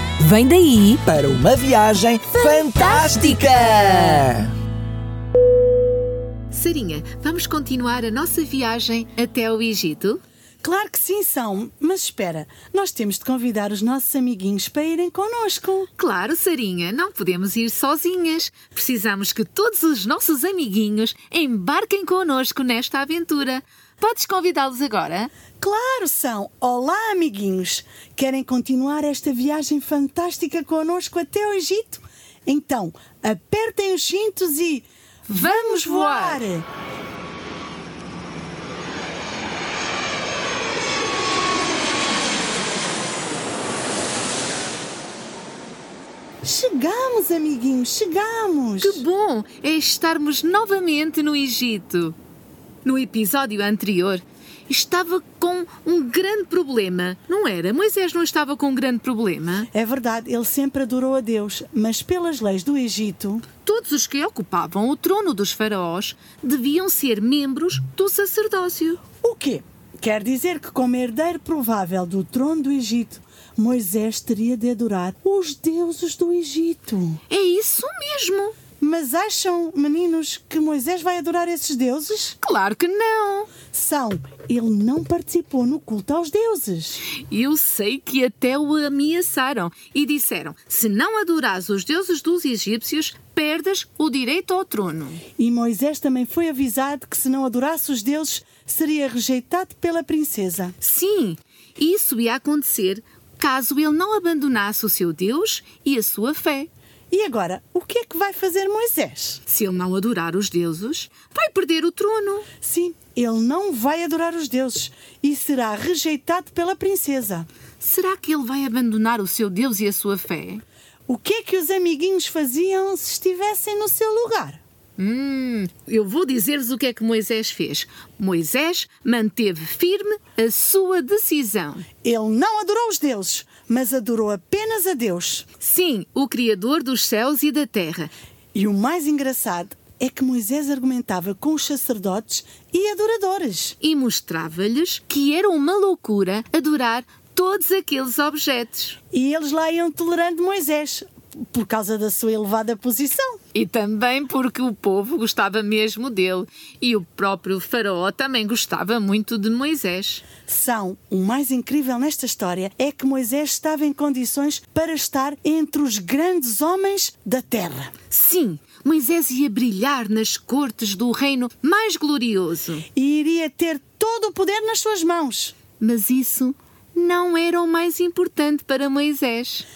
Vem daí, Para uma viagem fantástica! Sarinha, vamos continuar a nossa viagem até o Egito? Claro que sim, são. Mas espera, nós temos de convidar os nossos amiguinhos para irem connosco. Claro, Sarinha, não podemos ir sozinhas. Precisamos que todos os nossos amiguinhos embarquem connosco nesta aventura. Podes convidá-los agora? Claro, são. Olá, amiguinhos. Querem continuar esta viagem fantástica connosco até o Egito? Então, apertem os cintos e. Vamos voar! Chegamos, amiguinhos, chegamos! Que bom é estarmos novamente no Egito. No episódio anterior, estava com um grande problema, não era? Moisés não estava com um grande problema? É verdade, ele sempre adorou a Deus, mas pelas leis do Egito, Todos os que ocupavam o trono dos faraós deviam ser membros do sacerdócio. O quê? Quer dizer que, como herdeiro provável do trono do Egito, Moisés teria de adorar os deuses do Egito. É isso mesmo! Mas acham, meninos, que Moisés vai adorar esses deuses? Claro que não! São, ele não participou no culto aos deuses. Eu sei que até o ameaçaram e disseram: se não adorares os deuses dos egípcios, perdes o direito ao trono. E Moisés também foi avisado que, se não adorasse os deuses, seria rejeitado pela princesa. Sim, isso ia acontecer caso ele não abandonasse o seu Deus e a sua fé. E agora, o que é que vai fazer Moisés? Se ele não adorar os deuses, vai perder o trono. Sim, ele não vai adorar os deuses e será rejeitado pela princesa. Será que ele vai abandonar o seu Deus e a sua fé? O que é que os amiguinhos faziam se estivessem no seu lugar? Hum, eu vou dizer-vos o que é que Moisés fez. Moisés manteve firme a sua decisão. Ele não adorou os deuses, mas adorou apenas a Deus. Sim, o Criador dos céus e da terra. E o mais engraçado é que Moisés argumentava com os sacerdotes e adoradores. E mostrava-lhes que era uma loucura adorar todos aqueles objetos. E eles lá iam tolerando Moisés por causa da sua elevada posição. E também porque o povo gostava mesmo dele. E o próprio Faraó também gostava muito de Moisés. São o mais incrível nesta história é que Moisés estava em condições para estar entre os grandes homens da terra. Sim, Moisés ia brilhar nas cortes do reino mais glorioso. e iria ter todo o poder nas suas mãos. Mas isso não era o mais importante para Moisés.